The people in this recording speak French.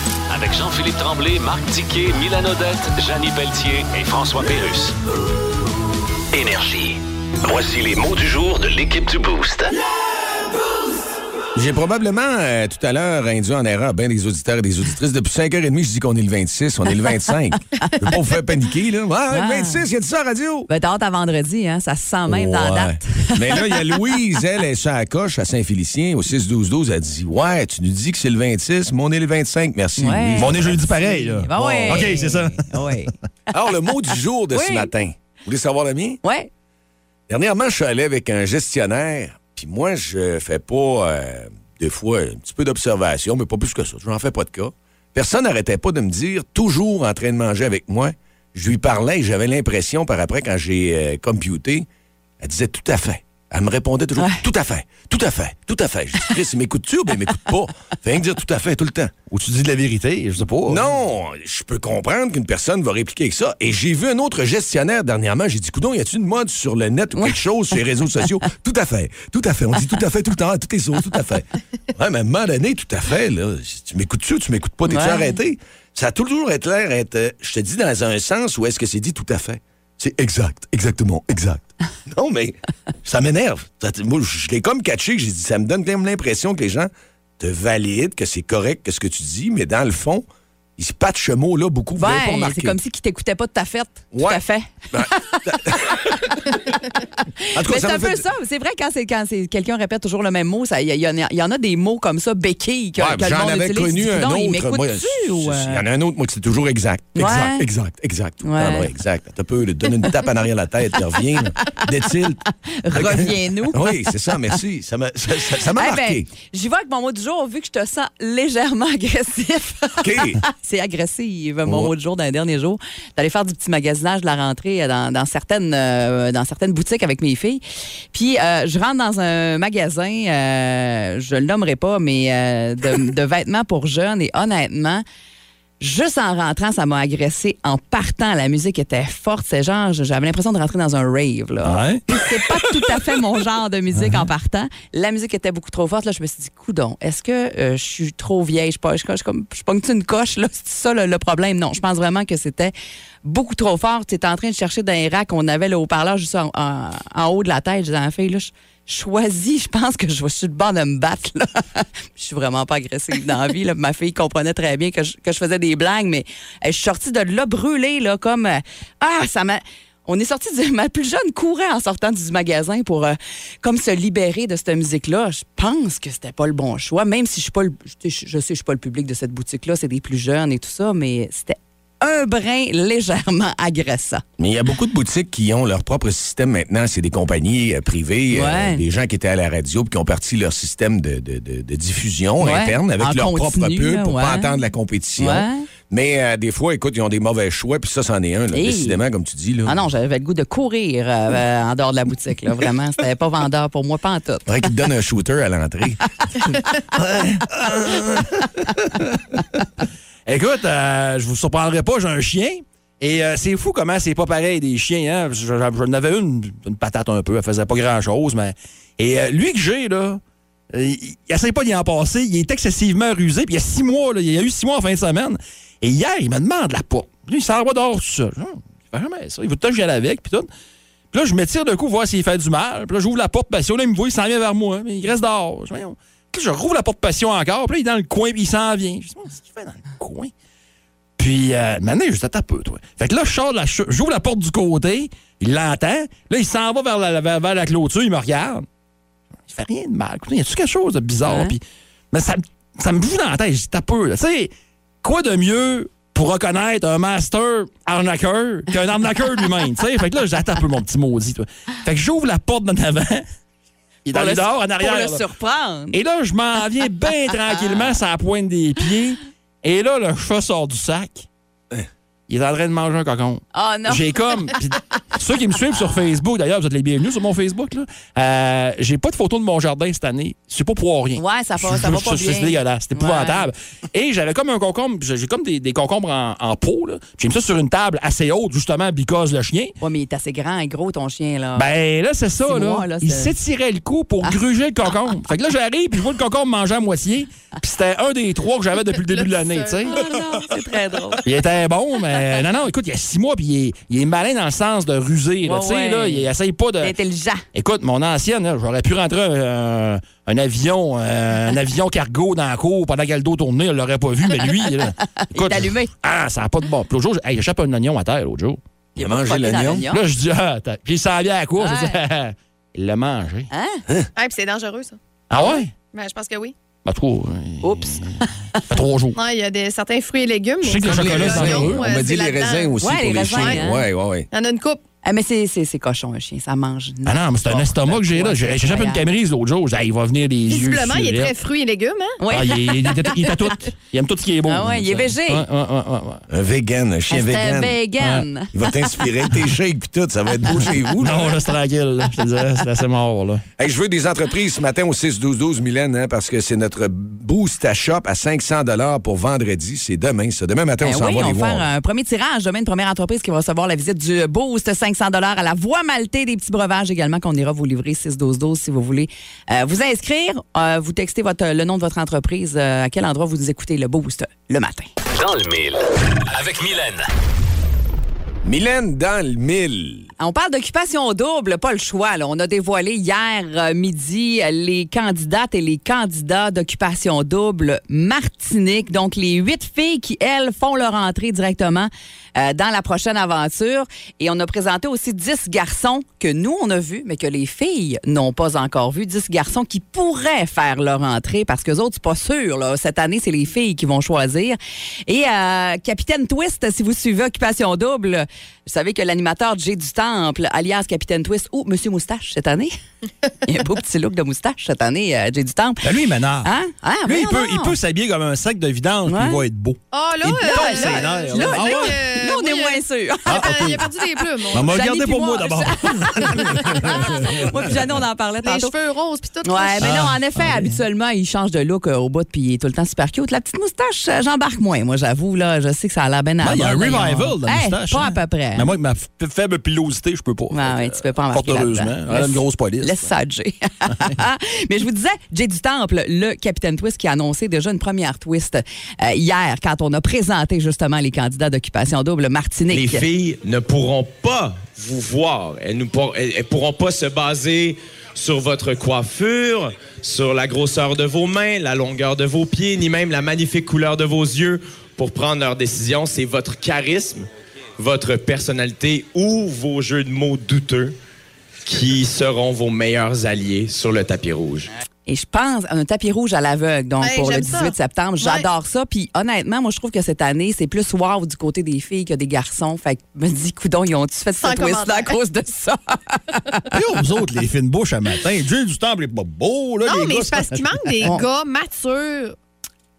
Avec Jean-Philippe Tremblay, Marc Tiquet, Milan Odette, Janine Pelletier et François Pérus. Énergie. Voici les mots du jour de l'équipe du Boost. J'ai probablement euh, tout à l'heure induit en erreur bien des auditeurs et des auditrices. Depuis 5h30, je dis qu'on est le 26, on est le 25. Je veux pas vous faire paniquer, là. Ah, le Ah. 26, il y a de ça à la radio. Ben, t'as hâte à vendredi, hein? Ça se sent même dans Ouais. la date. Mais là, il y a Louise, elle, elle est sur la coche à Saint-Félicien, au 6-12-12. Elle dit Ouais, tu nous dis que c'est le 26, mais on est le 25. Merci. Ouais. Louise. Bon, on est jeudi pareil, là. Ben oui. OK, c'est ça. Oui. Alors, le mot du jour de ce Oui. matin. Vous voulez savoir le mien? Oui. Dernièrement, je suis allé avec un gestionnaire, puis moi, je fais pas, euh, des fois, un petit peu d'observation, mais pas plus que ça. Je n'en fais pas de cas. Personne n'arrêtait pas de me dire, toujours en train de manger avec moi. Je lui parlais et j'avais l'impression, par après, quand j'ai euh, computé, elle disait tout à fait. Elle me répondait toujours tout à fait, tout à fait, tout à fait. Je dis, Chris, il m'écoute-tu ou bien il m'écoute pas? Fait rien que dire tout à fait tout le temps. Ou tu dis de la vérité, je sais pas. Non, je peux comprendre qu'une personne va répliquer ça. Et j'ai vu un autre gestionnaire dernièrement. J'ai dit, coudon, y a-t-il une mode sur le net ou quelque chose sur les réseaux sociaux? tout à fait, tout à fait. On dit tout à fait tout le temps, à toutes les sauces, tout à fait. Ouais, mais à un moment donné, tout à fait, là. Tu m'écoutes-tu, ou tu m'écoutes pas, t'es-tu Ouais. arrêté? Ça a toujours été l'air être, euh, je te dis, dans un sens où est-ce que c'est dit tout à fait? C'est exact, exactement, exact. Non, mais ça m'énerve. Ça t- Moi, je l'ai comme catché, j'ai dit, ça me donne quand même l'impression que les gens te valident, que c'est correct, que ce que tu dis, mais dans le fond, ils se patchent ce mot-là beaucoup. vous l'avez pas Ben, remarqué. c'est comme si qui t'écoutait pas de ta fête. Tout Ouais. à fait. Ben, en tout cas, Mais c'est ça un m'a fait... peu ça. C'est vrai, quand, c'est- quand c'est- quelqu'un répète toujours le même mot, ça- il y, en a- il y en a des mots comme ça, béquille, que, Ouais, que le J'en monde avais utilise. connu Tu dis, un non, il autre. moi, m'écoute-tu, c'est- ou, euh, c'est- Il y en a un autre, moi, que c'est toujours exact. Exact, Ouais. exact, exact. Tout le temps, Ouais. ouais, exact. T'as peur de te donner une tape en arrière de la tête, il revient, détile. Reviens-nous. oui, c'est ça, merci. Ça m'a ça- ça- ça m'a Eh ben, marqué. J'y vais avec mon mot du jour, vu que je te sens légèrement agressif. OK. C'est agressif, mon Ouais. mot du jour d'un dernier jour. D'aller faire du petit magasinage de la rentrée euh, dans, dans certaines, euh, dans certaines boutiques avec mes filles. Puis, euh, je rentre dans un magasin, euh, je le nommerai pas, mais euh, de, de vêtements pour jeunes. Et honnêtement, juste en rentrant, ça m'a agressé. En partant, la musique était forte. C'est genre, j'avais l'impression de rentrer dans un rave. Là. Ouais. Puis c'est pas tout à fait mon genre de musique en partant. La musique était beaucoup trop forte. Là, je me suis dit, coudon, est-ce que euh, je suis trop vieille? Je, pogne- je, je, comme- je pogne-tu une coche? là? C'est ça le, le problème? Non, je pense vraiment que c'était beaucoup trop fort. Tu étais en train de chercher dans les racks. On avait le haut-parleur juste en, en- en haut de la tête. Je disais à la fille, là, je choisis. Je pense que je vais- je suis de bord de me battre. Là. je suis vraiment pas agressive dans la vie. là. Ma fille comprenait très bien que je, que je faisais des blagues, mais euh, je suis sortie de là brûlée, là, comme... euh, ah, ça m'a... On est sorti du. Ma plus jeune courait en sortant du magasin pour euh, comme se libérer de cette musique-là. Je pense que c'était pas le bon choix, même si je suis pas le, je, je sais que je suis pas le public de cette boutique-là, c'est des plus jeunes et tout ça, mais c'était un brin légèrement agressant. Mais il y a beaucoup de boutiques qui ont leur propre système maintenant. C'est des compagnies euh, privées, euh, Ouais. des gens qui étaient à la radio puis qui ont parti leur système de, de- de- de diffusion Ouais. interne avec En leur propre continu, pub là, pour ouais. pas entendre la compétition. Ouais. Mais euh, des fois, écoute, ils ont des mauvais choix, puis ça, c'en est un, là, Hey. décidément, comme tu dis. Là. Ah non, j'avais le goût de courir euh, euh, en dehors de la boutique, là, vraiment. C'était pas vendeur pour moi, pas en tout. Faudrait qu'ils te donnent un shooter à l'entrée. Écoute, euh, je vous surprendrai pas, j'ai un chien. Et euh, c'est fou comment c'est pas pareil des chiens. Hein? Je, je- j'en avais une, une patate un peu, elle faisait pas grand-chose. mais Et euh, lui que j'ai, là, euh, il, il essaie pas d'y en passer. Il est excessivement rusé. Puis il y a six mois, là, il y a eu six mois en fin de semaine. Et hier, il me demande la peau. Lui, il s'en va dehors tout seul. Hum, Il fait jamais ça. Il veut tout le temps que j'y aille avec, puis tout. Puis là, je m'étire de coup, voir s'il fait du mal. Puis là, j'ouvre la porte passion. Là, il me voit, il s'en vient vers moi. Mais il reste dehors. Je, voyons. Puis là, je rouvre la porte passion encore. Puis là, il est dans le coin, puis il s'en vient. Je dis, qu'est-ce qu'il fait dans le coin? Puis, euh, maintenant, je t'attends un peu, toi. Fait que là, je sors de la ch- j'ouvre la porte du côté. Il l'entend. Là, il s'en va vers la, vers, vers la clôture. Il me regarde. Il fait rien de mal. Écoute, y a-tu quelque chose de bizarre? Hein? Puis, mais ça, me- ça me joue dans la tête. Je dis, t'as peu, là. Tu sais, quoi de mieux pour reconnaître un master arnaqueur qu'un arnaqueur lui-même? Tu sais, fait que là, j'attends un peu mon petit maudit, toi. Fait que j'ouvre la porte d'en avant. Il est dans Pour le le- dehors, en arrière. pour le là. surprendre. Et là, je m'en viens bien tranquillement sur la pointe des pieds. Et là, le chat sort du sac. il est en train de manger un cocon. Oh non. J'ai comme. pis ceux qui me suivent sur Facebook, d'ailleurs, vous êtes les bienvenus sur mon Facebook. là. Euh, j'ai pas de photo de mon jardin cette année. C'est pas pour rien. Ouais, ça va- Je- ça va pas je- C'est bien. dégueulasse. C'est Ouais. épouvantable. Et j'avais comme un concombre. J'ai j'ai comme des, des concombres en, en pot. là. J'ai mis ça sur une table assez haute, justement, because le chien. Ouais, mais il est assez grand et gros, ton chien, là. Ben là, c'est ça, Ah. Six là. mois, là, il c'est- Ah. s'étirait le cou pour gruger le concombre. Fait que là, j'arrive, puis je vois le concombre manger à moitié. Puis c'était un des trois que j'avais depuis le début de l'année, tu sais. Oh non, c'est très drôle. Il était bon, mais non, non, écoute, il y a six mois, puis il est, il est malin dans le sens de rusé. Là, Ouais, tu sais, ouais. là, il essaye pas de. T'es intelligent. Écoute, mon ancienne, là, j'aurais pu rentrer un, un- un avion euh, un avion cargo dans la cour pendant qu'elle le dos tournait, elle l'aurait pas vu, mais lui, là, écoute, est allumé. Ah, ça n'a pas de bon. Puis l'autre jour, j'ai- hey, j'échappe un oignon à terre l'autre jour. Il a pas mangé de poté dans l'oignon. l'oignon. Là, je dis, ah, attends. puis il s'en vient à la cour, je dis, il l'a mangé. Hein? Ah, puis c'est dangereux, ça. Ah ouais? Ben, je pense que oui. Ben, trop, Oups. ça fait trois jours. Non, il y a des, certains fruits et légumes. Je sais que le mais chocolat, les c'est oignons, dangereux. euh, On m'a c'est dit les là-dedans. raisins aussi Ouais, pour les les raisins, chiens. hein. Ouais, ouais, ouais. Il y en a une coupe. Ah, mais c'est- c'est c'est cochon, un chien. Ça mange. Ah non, mais c'est un estomac que j'ai là. J'ai- J'échappe une camerise l'autre jour. Je dis, Ah, il va venir les yeux. Visiblement, il est sur- très fruits et légumes, hein? Oui. Ah, il, est- il est- il est à tout. Il aime tout ce qui est beau. Ah ouais, il est végé. Ouais, ouais, ouais, ouais, ouais. Un vegan, un chien C'est un vegan. Ah, vegan. Il va t'inspirer avec tes shakes puis tout, ça va être beau chez vous. là. Non, là, c'est tranquille. là. Je te disais, c'est assez mort, là. Hey, je veux des entreprises ce matin au 6-12-12, Mylène, hein, parce que c'est notre boost à shop à 500 pour vendredi. C'est demain, ça. Demain matin, Ben on s'en oui, va on les va voir. faire un premier tirage demain, une première entreprise qui va recevoir la visite du Boost 500 à la Voie Maltais, des petits breuvages également qu'on ira vous livrer 6-12-12 si vous voulez euh, vous inscrire. Euh, vous textez votre, le nom de votre entreprise, euh, à quel endroit vous écoutez le Boost le matin. Dans le mille. Avec Mylène. Mylène, dans le mille. On parle d'occupation double, pas le choix. là. On a dévoilé hier euh, midi euh, les candidates et les candidats d'occupation double Martinique. Donc, les huit filles qui, elles, font leur entrée directement euh, dans la prochaine aventure. Et on a présenté aussi dix garçons que nous, on a vus, mais que les filles n'ont pas encore vus. Dix garçons qui pourraient faire leur entrée parce que autres, c'est pas sûr. là. Cette année, c'est les filles qui vont choisir. Et euh, Capitaine Twist, si vous suivez Occupation Double, vous savez que l'animateur Jay du Temple, alias Capitaine Twist, ou Monsieur Moustache cette année. il y a un beau petit look de moustache cette année, euh, Jay du Temple. Ben, lui, il m'énerve. Hein? Hein? Lui, il Voyons peut, donc. il peut s'habiller comme un sac de vidange, puis Ouais. il va être beau. Ah, là, Il euh, tombe là, ses nerfs, là, là. là, Ah là, ouais? euh, Là, on moi, est il a- moins sûr. Ah, ben, Il a perdu des plumes. On on- m'a Jeannie regardé puis Ah, pour moi, moi, d'abord. Moi puis Jeannot, on en parlait Les tantôt. cheveux roses, puis tout. Ouais, ben, mais non, Ah, en effet, ok. habituellement, il change de look euh, au bout, puis il est tout le temps super cute. La petite moustache, euh, j'embarque moins, moi, j'avoue, là. Je sais que ça a l'air bien à Ah, il y a la un mode, revival d'ailleurs. de la Hey, moustache, Pas hein. à peu près. Mais moi, avec ma f- faible pilosité, je peux pas. Ouais, ouais, Ben tu peux pas embarquer Fort heureusement. là-dedans. Elle a Laisse- une grosse police. Laisse ça, Jay. Mais je vous disais, Jay du Temple, le capitaine Twist, qui a annoncé déjà une première twist euh, hier quand on a présenté justement les candidats d'occupation double Les Martinique. filles ne pourront pas vous voir. Elles ne pour- elles- elles pourront pas se baser sur votre coiffure, sur la grosseur de vos mains, la longueur de vos pieds, ni même la magnifique couleur de vos yeux pour prendre leurs décisions. C'est votre charisme, votre personnalité ou vos jeux de mots douteux qui seront vos meilleurs alliés sur le tapis rouge. Et je pense à un tapis rouge à l'aveugle, donc Hey, pour le j'aime 18 ça. septembre. Ouais. J'adore ça. Puis honnêtement, moi, je trouve que cette année, c'est plus wow du côté des filles que des garçons. Fait que je me dis, coudon, ils ont-tu fait Sans ce twist-là à commentaire. cause de ça? Puis aux autres, les fines bouches à matin. Dieu du temple est pas beau, là. Non, Ah, les mais gars, c'est parce qu'il manque des On- gars matures,